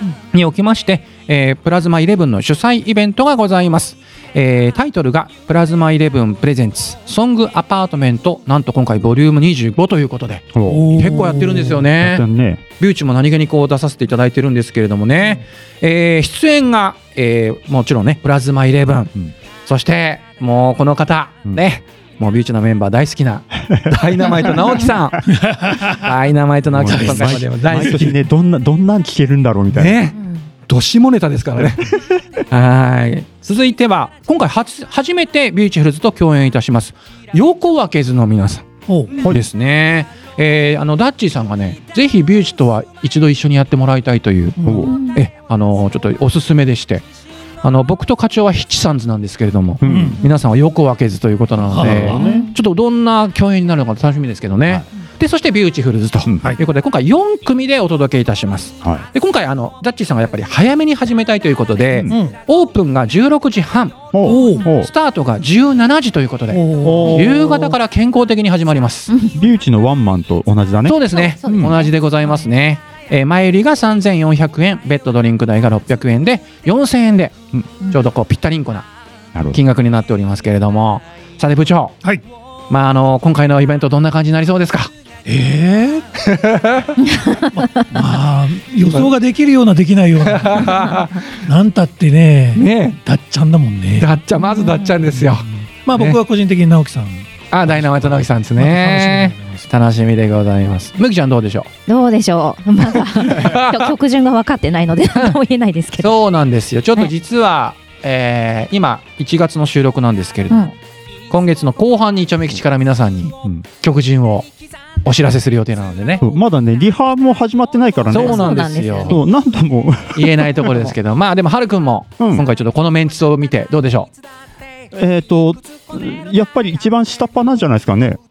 におきまして、えープラズマイレブンの主催イベントがございます、えータイトルが「プラズマイレブンプレゼンツソングアパートメント」なんと今回ボリューム25ということでおーおー結構やってるんですよねやったねビューチも何気にこう出させていただいてるんですけれどもね、えー出演が、えーもちろんね、プラズマイレブン、うんそしてもうこの方、うんね、もうビューチのメンバー大好き な、ダイナマイト直樹さん、 ダイナマイト直樹さん毎がでも大好き年ねどんなどんなん聞けるんだろうみたいな、ね、どしもネタですからね。 はい。続いては、今回初、初めてビューチフルズと共演いたします、横分けずの皆さん。おうですね。えーあのダッチーさんがね、ぜひビューチとは一度一緒にやってもらいたいという、おーえ、あのちょっとおすすめでして、あの僕と課長はヒッチサンズなんですけれども、うん皆さんはよく分けずということなのなるほで、どねちょっとどんな共演になるのか楽しみですけどね。はいで、そしてビューチフルズということで、今回4組でお届けいたします。はいで、今回あのダッチーさんがやっぱり早めに始めたいということで、うんオープンが16時半、おおーおスタートが17時ということで、おー夕方から健康的に始まります。ービューチのワンマンと同じだねそうですね。そうそうですね同じでございますね。えー前売りが3400円、ベッドドリンク代が600円で、4000円で、ちょうどこうぴったりんこななるほど金額になっておりますけれども、さて部長、はいまああの今回のイベントどんな感じになりそうですか。ええ まあ予想ができるようなできないよ うななんたってね ねだっちゃんだもんえ、ねだっちゃまずだっちゃんですよ。まあね僕は個人的に直樹さんあ、ダイナマイト直樹さんですね。楽しみでございます。むきちゃんどうでしょどうでしょう。ま だ曲順が分かってないので何とも言えないですう。けど。そうなんですよ。ちょっと実は、えー今1月の収録なんですけれどうも、ん。今月の後半に一応めきちから皆さんにうん曲順をお知らせする予定なのでねそ。うまだねリハも始まってないからねそうなんですよ。そうなんだもう 言えないところですけど、まあでも、はるくんも、うん今回ちょっとこのメンツを見て、どうでしょう。えっ、と、やっぱり一番下っ端じゃないですかね、